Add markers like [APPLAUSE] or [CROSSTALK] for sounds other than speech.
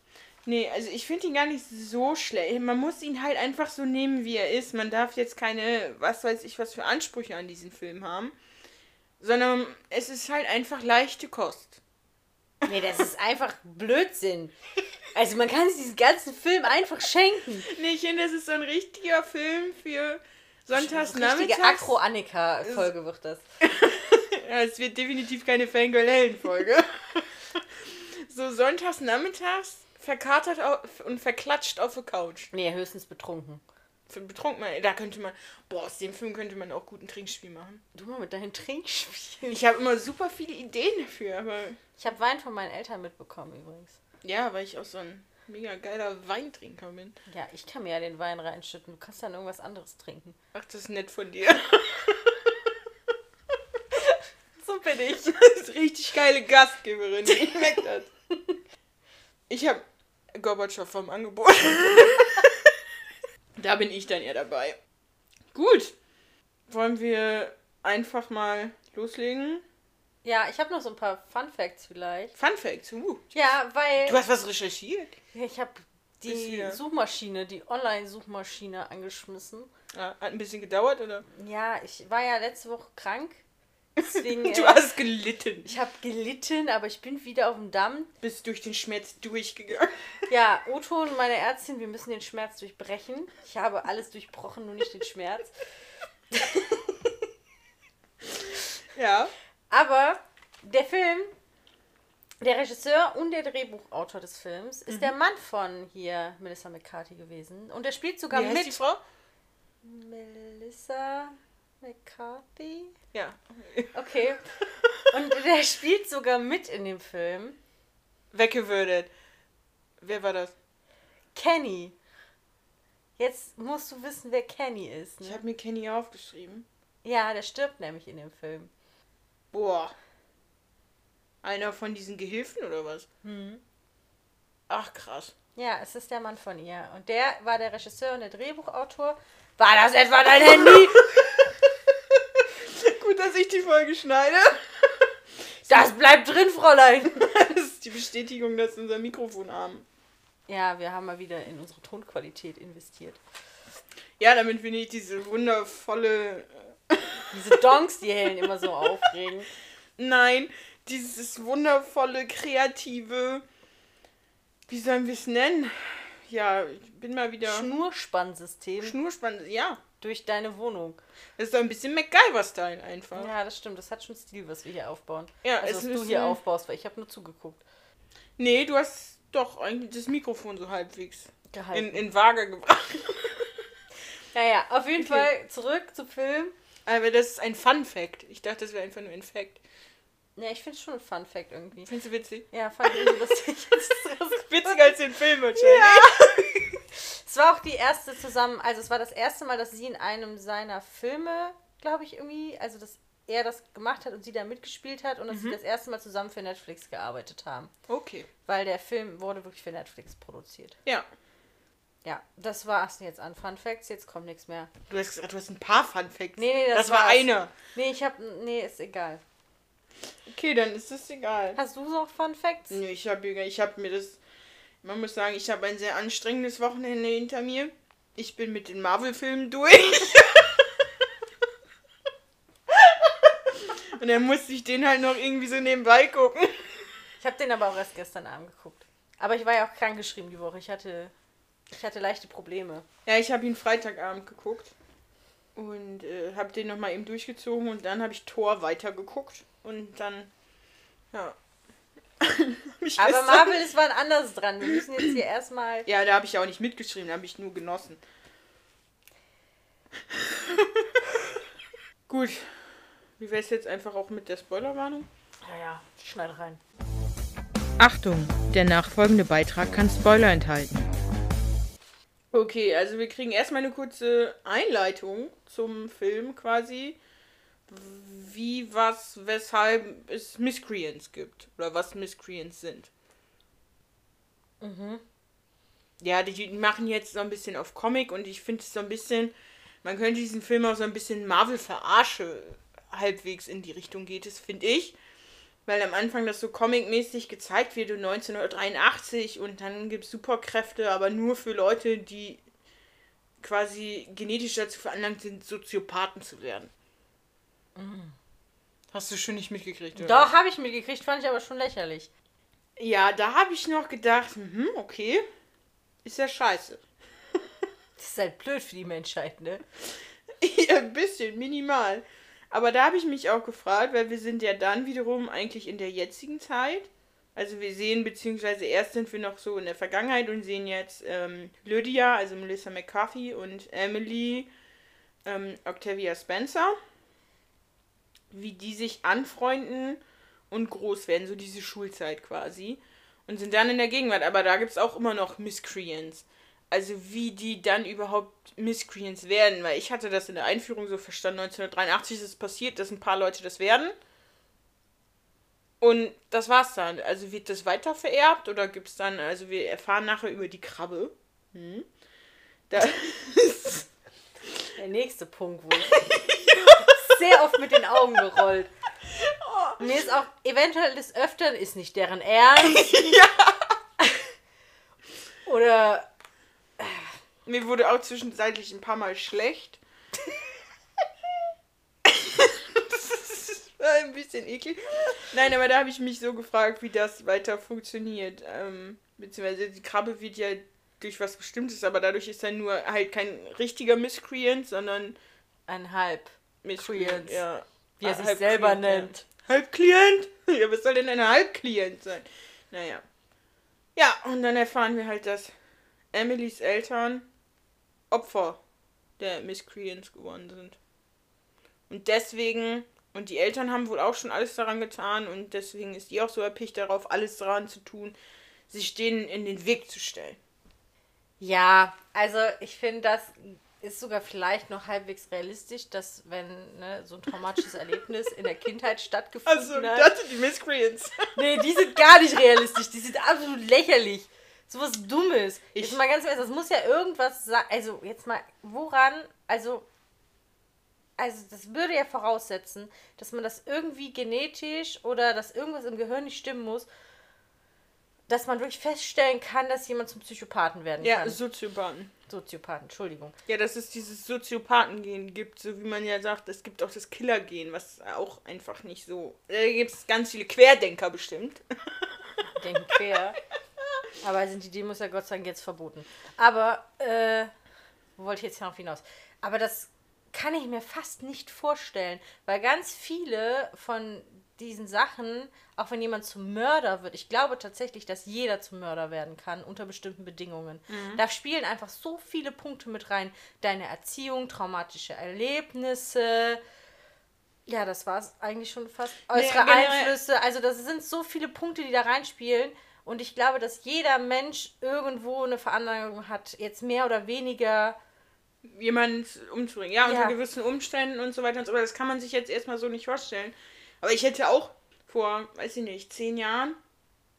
Nee, also ich finde ihn gar nicht so schlecht. Man muss ihn halt einfach so nehmen, wie er ist. Man darf jetzt keine, was weiß ich, was für Ansprüche an diesen Film haben. Sondern es ist halt einfach leichte Kost. Nee, das ist einfach Blödsinn. Also man kann sich diesen ganzen Film einfach schenken. Nee, ich finde, das ist so ein richtiger Film für sonntags Richtige. Akro-Annika-Folge wird das. [LAUGHS] Ja, es wird definitiv keine Fangirl-Hellen-Folge. [LAUGHS] so sonntags nachmittags verkatert und verklatscht auf der Couch. Nee, höchstens betrunken. Für betrunken, da könnte man, boah, aus dem Film könnte man auch gut ein Trinkspiel machen. Du mal mit deinen Trinkspielen. Ich habe immer super viele Ideen dafür, aber Ich habe Wein von meinen Eltern mitbekommen übrigens. ja, weil ich auch so ein mega geiler Weintrinker bin. Ja, ich kann mir ja den Wein reinschütten. Du kannst dann irgendwas anderes trinken. Ach, das ist nett von dir. [LAUGHS] So bin ich. Das ist richtig geile Gastgeberin, die gemerkt hat. Ich habe Gorbatschow vom Angebot. [LAUGHS] da bin ich dann eher dabei. Gut. Wollen wir einfach mal loslegen? Ja, ich habe noch so ein paar Fun Facts vielleicht. Fun Facts. Uh. Ja, weil Du hast was recherchiert. ich habe die Suchmaschine, die Online-Suchmaschine angeschmissen. Ah, Hat ein bisschen gedauert, oder? Ja, ich war ja letzte Woche krank. Deswegen, Du äh, hast gelitten. ich habe gelitten, aber ich bin wieder auf dem Damm. Bist durch den Schmerz durchgegangen. Ja, Otto und meine Ärztin, wir müssen den Schmerz durchbrechen. Ich habe alles durchbrochen, nur nicht den Schmerz. [LAUGHS] Ja. Aber der Film, der Regisseur und der Drehbuchautor des Films ist der Mann von hier Melissa McCarthy gewesen. Und er spielt sogar Wie heißt mit. die Frau? Melissa McCarthy? Ja. Okay. Und der spielt sogar mit in dem Film. Weggewürdet. Wer war das? Kenny. Jetzt musst du wissen, wer Kenny ist. Ich Ne? habe mir Kenny aufgeschrieben. Ja, der stirbt nämlich in dem Film. Boah. Einer von diesen Gehilfen oder was? Hm. Ach, krass. Ja, es ist der Mann von ihr. Und der war der Regisseur und der Drehbuchautor. War das etwa dein Handy? [LAUGHS] Gut, dass ich die Folge schneide. [LAUGHS] Das bleibt drin, Fräulein. [LAUGHS] Das ist die Bestätigung, dass unser Mikrofon haben. Ja, wir haben mal wieder in unsere Tonqualität investiert. Ja, damit wir nicht diese wundervolle. Diese Donks, die Helen immer so aufregen. [LAUGHS] Nein, dieses wundervolle, kreative. Wie sollen wir es nennen? Ja, ich bin mal wieder. Schnurspannsystem Schnurspann. Ja, durch deine Wohnung. das ist so ein bisschen MacGyver-Style einfach. Ja, das stimmt. Das hat schon Stil, was wir hier aufbauen. Ja, also, es was du hier aufbaust, weil ich habe nur zugeguckt. Nee, du hast doch eigentlich das Mikrofon so halbwegs Gehalten. in, in Waage gebracht. [LAUGHS] naja, auf jeden Okay. Fall zurück zum Film. Aber das ist ein Fun-Fact. Ich dachte, das wäre einfach nur ein Fact. Ja, ich finde es schon ein Fun-Fact irgendwie. Findest du witzig? Ja, fand ich irgendwie lustig. [LAUGHS] Witziger als den Film wahrscheinlich. [LAUGHS] Es war auch die erste zusammen, also es war das erste Mal, dass sie in einem seiner Filme, glaube ich, irgendwie, also dass er das gemacht hat und sie da mitgespielt hat und dass sie das erste Mal zusammen für Netflix gearbeitet haben. Okay. Weil der Film wurde wirklich für Netflix produziert. Ja. Ja, das war's jetzt an Fun Facts, jetzt kommt nichts mehr. Du hast gesagt, du hast ein paar Fun-Facts. Nee, nee, das das war war's. einer. Nee, ich hab, nee, ist egal. Okay, dann ist das egal. Hast du noch Fun Facts? Nö, ich habe ich hab mir das. Man muss sagen, ich habe ein sehr anstrengendes Wochenende hinter mir. Ich bin mit den Marvel-Filmen durch. [LAUGHS] Und dann musste ich den halt noch irgendwie so nebenbei gucken. Ich habe den aber auch erst gestern Abend geguckt. Aber ich war ja auch krank geschrieben die Woche. Ich hatte, ich hatte leichte Probleme. Ja, ich habe ihn Freitagabend geguckt. Und äh, habe den nochmal eben durchgezogen. Und dann habe ich Thor weitergeguckt. Und dann. Ja. [LAUGHS] Aber Marvel ist wann anders dran. Wir müssen jetzt hier erstmal. Ja, da habe ich ja auch nicht mitgeschrieben, da habe ich nur genossen. [LAUGHS] Gut. Wie wäre es jetzt einfach auch mit der Spoilerwarnung? Ja, ja, schneid rein. Achtung, der nachfolgende Beitrag kann Spoiler enthalten. Okay, also wir kriegen erstmal eine kurze Einleitung zum Film quasi. Wie, was, weshalb es Miscreants gibt. Oder was Miscreants sind. Mhm. Ja, die, machen jetzt so ein bisschen auf Comic und ich finde es so ein bisschen, man könnte diesen Film auch so ein bisschen Marvel-Verarsche halbwegs in die Richtung geht es, finde ich. Weil am Anfang das so comicmäßig gezeigt wird, und 1983 und dann gibt es Superkräfte, aber nur für Leute, die quasi genetisch dazu veranlagt sind, Soziopathen zu werden. Hast du schon nicht mitgekriegt, oder? Doch, habe ich mitgekriegt, fand ich aber schon lächerlich. Ja, da habe ich noch gedacht, hm, okay, ist ja scheiße. Das ist halt blöd für die Menschheit, ne? [LAUGHS] Ja, ein bisschen, minimal. Aber da habe ich mich auch gefragt, weil wir sind ja dann wiederum eigentlich in der jetzigen Zeit. Also wir sehen, beziehungsweise erst sind wir noch so in der Vergangenheit und sehen jetzt ähm, Lydia, also Melissa McCarthy und Emily ähm, Octavia Spencer, wie die sich anfreunden und groß werden, so diese Schulzeit quasi. Und sind dann in der Gegenwart. Aber da gibt es auch immer noch Miscreants. Also wie die dann überhaupt Miscreants werden. Weil ich hatte das in der Einführung so verstanden, 1983 ist es passiert, dass ein paar Leute das werden. Und das war's dann. Also wird das weiter vererbt oder gibt es dann, also wir erfahren nachher über die Krabbe. Hm. Da [LAUGHS] Der nächste Punkt, wo [LAUGHS] ich sehr oft mit den Augen gerollt. Mir ist auch eventuell des Öfteren ist nicht deren Ernst. [LAUGHS] Oder Mir wurde auch zwischenzeitlich ein paar Mal schlecht. das war ein bisschen eklig. Nein, aber da habe ich mich so gefragt, wie das weiter funktioniert. Ähm, beziehungsweise die Krabbe wird ja durch was Bestimmtes, aber dadurch ist er nur halt kein richtiger Miscreant, sondern ein Halb, Creant. Ja. wie er Ah, sich Halb selber ja. nennt. Halbklient? [LAUGHS] Ja, was soll denn ein Halbklient sein? Naja. Ja, und dann erfahren wir halt, dass Emilys Eltern Opfer der Miscreants geworden sind. Und deswegen Und die Eltern haben wohl auch schon alles daran getan und deswegen ist die auch so erpicht darauf, alles daran zu tun, sich denen in den Weg zu stellen. Ja, also ich finde, das ist sogar vielleicht noch halbwegs realistisch, dass wenn ne, so ein traumatisches [LAUGHS] Erlebnis in der Kindheit stattgefunden Also, hat. das sind die Miscreants. [LAUGHS] Nee, die sind gar nicht realistisch. Die sind absolut lächerlich. Sowas Dummes. Ich- jetzt mal ganz ehrlich, das muss ja irgendwas sein. Also, jetzt mal, woran, also, also, das würde ja voraussetzen, dass man das irgendwie genetisch oder dass irgendwas im Gehirn nicht stimmen muss, dass man wirklich feststellen kann, dass jemand zum Psychopathen werden Ja, kann. Soziopathen. Soziopathen, Entschuldigung. Ja, dass es dieses Soziopathen-Gen gibt, so wie man ja sagt, es gibt auch das Killer-Gen, was auch einfach nicht so. Da gibt es ganz viele Querdenker bestimmt. [LAUGHS] denken quer. Aber sind die Demos ja Gott sei Dank jetzt verboten. Aber, äh, wo wollte ich jetzt noch hinaus? Aber das kann ich mir fast nicht vorstellen, weil ganz viele von diesen Sachen, auch wenn jemand zum Mörder wird, ich glaube tatsächlich, dass jeder zum Mörder werden kann unter bestimmten Bedingungen. Da spielen einfach so viele Punkte mit rein. Deine Erziehung, traumatische Erlebnisse. Ja, das war es eigentlich schon fast. Äußere generell- Einflüsse. Also das sind so viele Punkte, die da reinspielen. Und ich glaube, dass jeder Mensch irgendwo eine Veranlagung hat, jetzt mehr oder weniger. jemanden umzubringen. Ja, unter Ja. gewissen Umständen und so weiter und so weiter. Das kann man sich jetzt erstmal so nicht vorstellen. Aber ich hätte auch vor, weiß ich nicht, zehn Jahren,